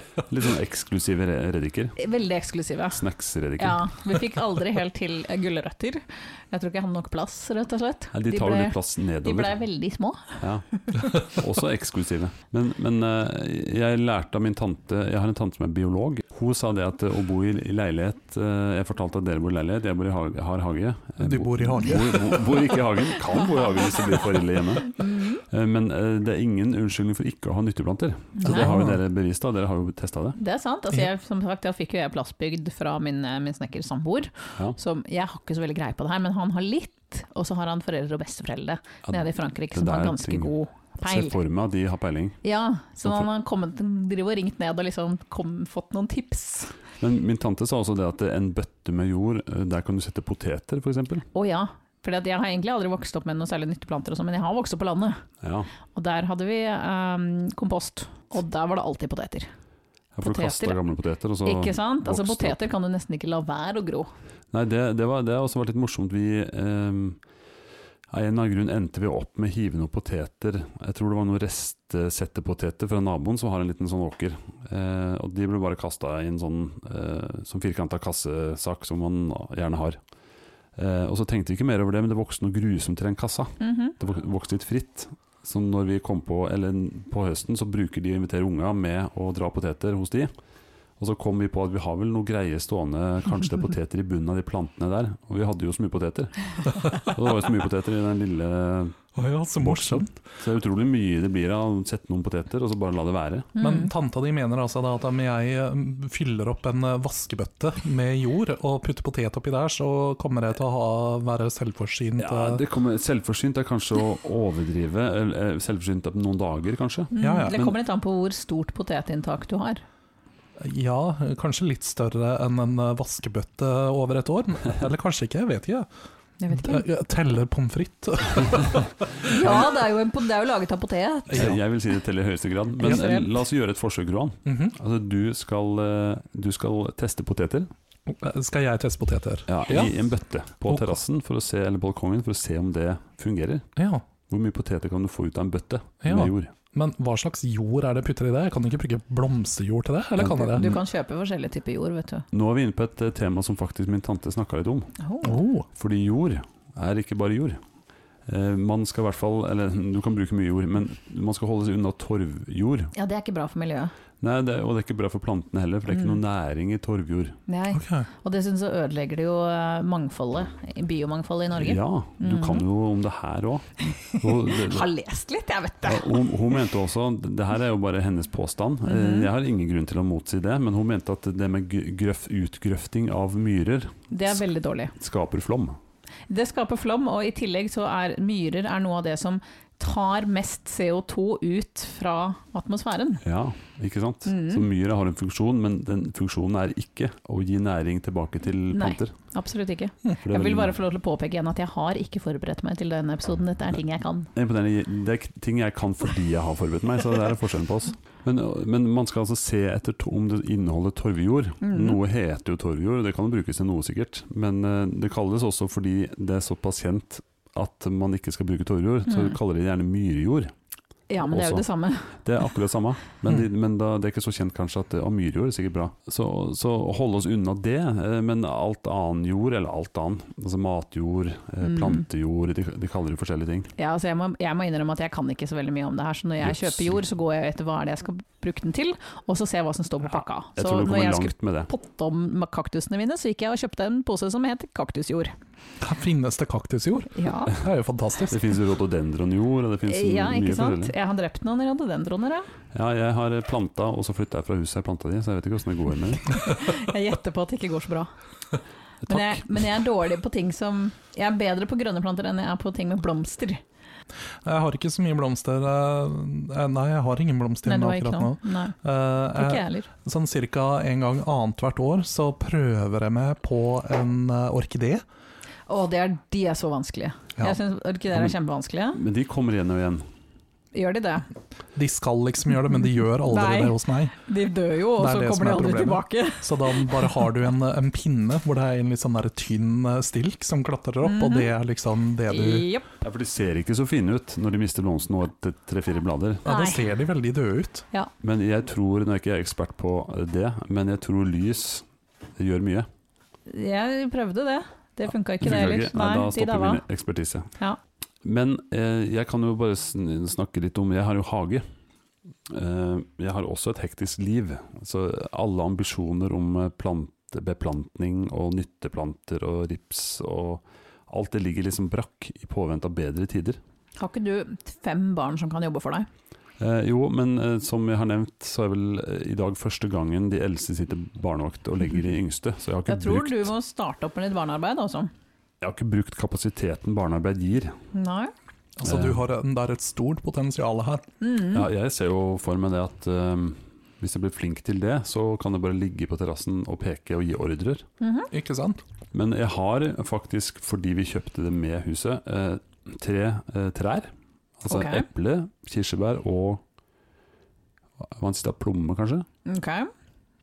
Litt sånn eksklusive re- reddiker. Veldig eksklusive. Snacks-reddiker. Ja, vi fikk aldri helt til eh, gulrøtter. Jeg tror ikke jeg hadde nok plass, rett og slett. Nei, de tar jo ble, litt plass de ble nedover. veldig små. Ja. Også eksklusive. Men, men eh, jeg lærte av min tante Jeg har en tante som er biolog. Hun sa det at eh, å bo i i leilighet eh, Jeg fortalte at dere bor i leilighet, jeg bor i hage, har hage. Jeg Du bor i hage. Bor, bor, bor ikke i hagen. Kan bo i hagen hvis det blir for ille hjemme. Mhm. Eh, Men eh, det er ingen unnskyldning for ikke å ha nytteplanter. Så Nei. det har jo dere bevist, da. Dere har jo testa det. Det er sant. Altså, jeg, som sagt, jeg fikk jo jeg plastbygd fra min, eh, min snekkersamboer. Ja. Så jeg har ikke så veldig greie på det her, men han har litt. Og så har han foreldre og besteforeldre Ja, nede i Frankrike det som der har er ganske ting. god Se peil. for meg at de har peiling. Ja, så Så for- han har kommet, driver og ringt ned og liksom kom, fått noen tips. Men min tante sa også det at eh, en bøtte med jord, eh, der kan du sette poteter f.eks. Å ja. For jeg har egentlig aldri vokst opp med noen særlig nytteplanter, og sånn, men jeg har vokst opp på landet. Ja. Og der hadde vi ehm, kompost, og der var det alltid poteter. Ja, For du Poteter, kasta ja. gamle poteter, og så ikke sant? Altså vokste opp. Poteter kan du nesten ikke la være å gro. Nei, det, det, var, det har også vært litt morsomt. Vi ehm, av en eller annen grunn endte vi opp med å hive noen poteter. Jeg tror det var noen restsettepoteter fra naboen som har en liten sånn åker. Eh, og de ble bare kasta i en sånn, eh, sånn firkanta kassesak som man gjerne har. Eh, og så tenkte vi ikke mer over det, men det vokste noe grusomt til den kassa. Mhm. Det vok- vokste litt fritt. Så når vi kom på, eller på høsten, så bruker de å invitere unga med å dra poteter hos de. Og så kom vi på at vi har vel noe greie stående, kanskje det er poteter i bunnen av de plantene der. Og vi hadde jo så mye poteter. Og det var jo så mye poteter i den lille Å ja, så morsomt. Så det er utrolig mye det blir av å sette noen poteter, og så bare la det være. Mm. Mm. Men tanta di mener altså da at om jeg eh, fyller opp en eh, vaskebøtte med jord og putter potet oppi der, så kommer jeg til å ha, være selvforsynt. Ja, eh, det kommer, selvforsynt er kanskje å overdrive. eller, eh, Selvforsynt er på noen dager, kanskje. Mm, Ja, ja, det men- kommer litt an på hvor stort potetinntak du har. ja, kanskje litt større enn en eh, vaskebøtte over et år. Eller kanskje ikke, jeg vet ikke. Jeg vet ikke. Eh, jeg Teller pommes frites. Ja, det er jo, en, det er jo laget av potet. Jeg, jeg vil si det til i høyeste grad. Men Ja. eh, la oss gjøre et forsøk, Roan. Mhm. Altså, du skal, eh, du skal teste poteter. Skal jeg teste poteter? Ja, Ja. I en bøtte på Ok. terrassen for å se, eller balkongen for å se om det fungerer. Ja. Hvor mye poteter kan du få ut av en bøtte Ja. med jord? Men hva slags jord er det jeg putter i det? Jeg kan ikke bruke blomsterjord til det, eller kan jeg Du det? kan kjøpe forskjellige typer jord, vet du. Nå er vi inne på et eh, tema som faktisk min tante snakka litt om. Oh. Oh, Fordi jord er ikke bare jord. Eh, Man skal i hvert fall, eller Du kan bruke mye jord, men man skal holde seg unna torvjord. Ja, det er ikke bra for miljøet. Nei, det, Og det er ikke bra for plantene heller, for det er ikke Mm. noe næring i torvjord. Nei. ok. Og dessuten så ødelegger det jo eh, mangfoldet, biomangfoldet i Norge. Ja, du Mhm. Mm. kan jo om det her òg. Og det- det- Har lest litt, jeg vet det! ja, hun, hun mente også, det her er jo bare hennes påstand, Eh, Mhm. jeg har ingen grunn til å motsi det, men hun mente at det med gr- grøff, utgrøfting av myrer Det er veldig dårlig. skaper flom. Det skaper flom, og i tillegg så er myrer er noe av det som tar mest CO2 ut fra atmosfæren. Ja, ikke sant? Mhm. Så myra har en funksjon, men den funksjonen er ikke å gi næring tilbake til Nei. planter. Absolutt ikke. For det er Jeg veldig- vil bare få lov til å påpeke igjen at jeg har ikke forberedt meg til denne episoden. Dette er ting jeg kan. Det er Imponerende. Det er ting jeg kan fordi jeg har forberedt meg, så der er forskjellen på oss. Men, men man skal altså se etter to- om det inneholder torvjord. Mhm. Mm. Noe heter jo torvjord, det kan jo brukes til noe sikkert. Men eh, det kalles også fordi det er såpass kjent at man ikke skal bruke torvjord, så Mhm. kaller de det gjerne myrjord. Ja, men det er jo Også. det samme. Det er akkurat det samme, Mm. men, de, men da, det er ikke så kjent kanskje at ja, myrjord er sikkert bra. Så, så holde oss unna det, eh, men alt annen jord, eller alt annet, altså matjord, eh, Mhm. plantejord, de, de kaller det forskjellige ting. Ja, altså jeg, må, jeg må innrømme at jeg kan ikke så veldig mye om det her, så når jeg Yes. kjøper jord, så går jeg etter hva er det jeg skal bruke den til, og så ser jeg hva som står på pakka. Jeg Så tror du når kommer jeg skulle langt med det. potte om kaktusene mine, så gikk jeg og kjøpte en pose som het kaktusjord. Her finnes det kaktusjord. Ja, Det er jo fantastisk. Det finnes jo rhododendronjord, og det finnes Eh, ja mye ikke sant? forskjellig. Jeg har drept noen rhododendroner, jeg. Ja, jeg har planta, og så flytta jeg fra huset jeg planta de, så jeg vet ikke åssen det går med det. Jeg gjetter på at det ikke går så bra. Men Takk. jeg, men jeg er dårlig på ting som Jeg er bedre på grønne planter enn jeg er på ting med blomster. Jeg har ikke så mye blomster eh, eh, Nei, jeg har ingen blomster Nei, hjemme det var ikke akkurat nå. noe. Nei, Eh, tror ikke jeg, jeg heller. sånn cirka en gang annethvert år så prøver jeg meg på en eh, orkidé. Å, det er, de er så vanskelige. Ja. Mm. Jeg syns orkideer er kjempevanskelige. Men de kommer igjen og igjen. Gjør de det? De skal liksom gjøre det, men de gjør aldri Nei. det hos meg. De dør jo, og Det er så det som kommer de er aldri problemet. tilbake. Så da bare har du en, en pinne hvor det er en litt sånn der tynn eh, stilk som klatrer opp, og Mhm. det er liksom det du Japp. Ja, for de ser ikke så fine ut når de mister blomsten og etter tre-fire blader. ja, Da Nei. ser de veldig døde ut. Men jeg tror, nå er ikke jeg ekspert på det, men jeg tror lys gjør mye. Jeg prøvde det. Det funka ikke, det Funker heller. ikke? Nei, da Nei, de stopper daua. min ekspertise. Ja. Men eh, jeg kan jo bare sn- snakke litt om Jeg har jo hage. Eh, jeg har også et hektisk liv. Så alle ambisjoner om eh, plante, beplantning og nytteplanter og rips og Alt det ligger liksom brakk i påvente av bedre tider. Har ikke du fem barn som kan jobbe for deg? Eh, jo, men eh, som jeg har nevnt, så er vel eh, i dag første gangen de eldste sitter barnevakt og legger de yngste. Så jeg har ikke, Jeg tror brukt, du må starte opp med litt barnearbeid altså. også. jeg har ikke brukt kapasiteten barnearbeid gir. Nei. Altså, Ja. du har en, det er et stort potensial her. Mm. Ja, jeg ser jo for meg det at eh, hvis jeg blir flink til det, så kan jeg bare ligge på terrassen og peke og gi ordrer. Mhm. Ikke sant? Men jeg har faktisk, fordi vi kjøpte det med huset, eh, tre eh, trær. Altså Ok. eple, kirsebær og hva en sted av plomme, kanskje. Ok.